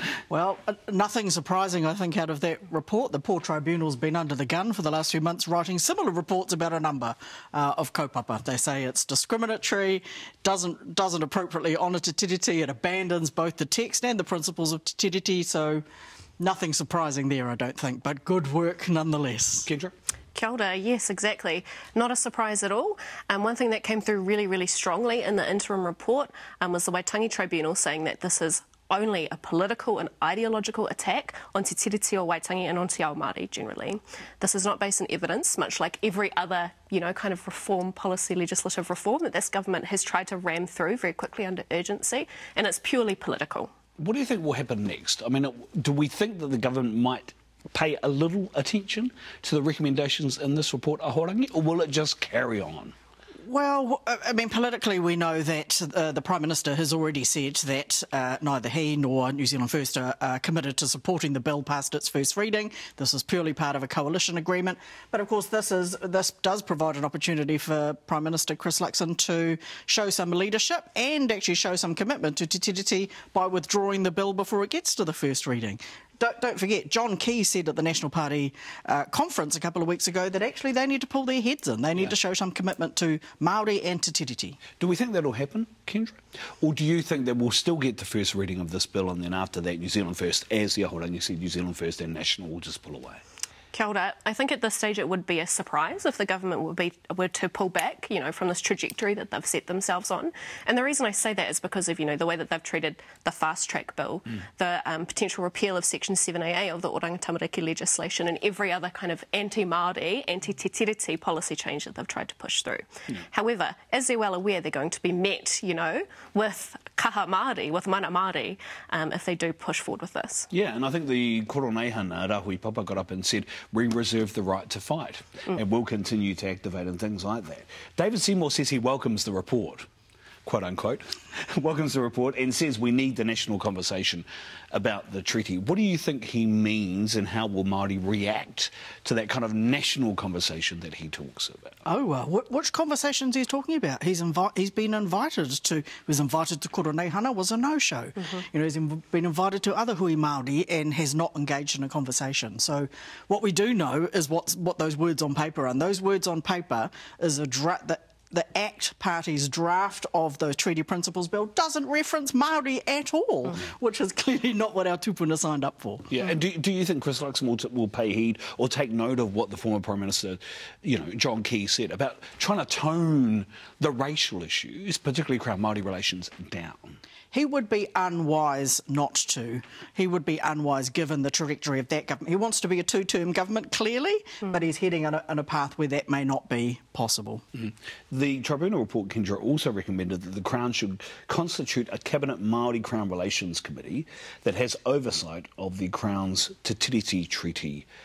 Well, uh, nothing surprising, I think, out of that report. The poor tribunal's been under the gun for the last few months writing similar reports about a number uh, of kaupapa. They say it's discriminatory, doesn't, doesn't appropriately honour Te Tiriti, it abandons both the text and the principles of Te Tiriti, so nothing surprising there, I don't think, but good work nonetheless. Kendra? Kia ora, yes, exactly. Not a surprise at all. Um, one thing that came through really, really strongly in the interim report um, was the Waitangi Tribunal saying that this is only a political and ideological attack on Te Tiriti o Waitangi and on Te Ao Māori generally. This is not based on evidence, much like every other, you know, kind of reform policy, legislative reform that this government has tried to ram through very quickly under urgency, and it's purely political. What do you think will happen next? I mean, do we think that the government might pay a little attention to the recommendations in this report, Ahorangi, or will it just carry on? Well, I mean, politically, we know that uh, the Prime Minister has already said that uh, neither he nor New Zealand First are, are, committed to supporting the bill past its first reading. This is purely part of a coalition agreement. But of course, this is this does provide an opportunity for Prime Minister Chris Luxon to show some leadership and actually show some commitment to Te Tiriti by withdrawing the bill before it gets to the first reading don't, don't, forget, John Key said at the National Party uh, conference a couple of weeks ago that actually they need to pull their heads in. They need yeah. to show some commitment to Māori and Te Tiriti. Do we think that'll happen, Kendra? Or do you think that we'll still get the first reading of this bill and then after that New Zealand First, as the Ahorangi said, New Zealand First and National will just pull away? Kia ora. I think at this stage it would be a surprise if the government would be were to pull back, you know, from this trajectory that they've set themselves on. And the reason I say that is because of, you know, the way that they've treated the fast track bill, mm. the um, potential repeal of Section 7AA of the Oranga Tamariki legislation, and every other kind of anti-Māori, anti-te tiriti policy change that they've tried to push through. Mm. However, as they're well aware, they're going to be met, you know, with kaha Māori, with mana Māori, um, if they do push forward with this. Yeah, and I think the Koroneihana Rahui Papa got up and said, we reserve the right to fight mm. and will continue to activate and things like that. David Seymour says he welcomes the report quote unquote, welcomes the report and says we need the national conversation about the treaty. What do you think he means and how will Māori react to that kind of national conversation that he talks about? Oh, well, which conversations he's talking about? He's, invi- he's been invited to, he was invited to Koroneihana, was a no-show. Mm-hmm. You know, he's been invited to other hui Māori and has not engaged in a conversation. So what we do know is what's, what those words on paper are. And those words on paper is a dra- that the ACT Party's draft of the Treaty Principles Bill doesn't reference Māori at all, mm. which is clearly not what our tupuna signed up for. Yeah, mm. and do, do you think Chris Luxon will, will pay heed or take note of what the former Prime Minister, you know, John Key said about trying to tone the racial issues, particularly around Māori relations, down? He would be unwise not to. He would be unwise given the trajectory of that government. He wants to be a two-term government, clearly, mm. but he's heading on a, on a, path where that may not be possible. The Tribunal report, Kendra, also recommended that the Crown should constitute a Cabinet Māori Crown Relations Committee that has oversight of the Crown's Te Tiriti Treaty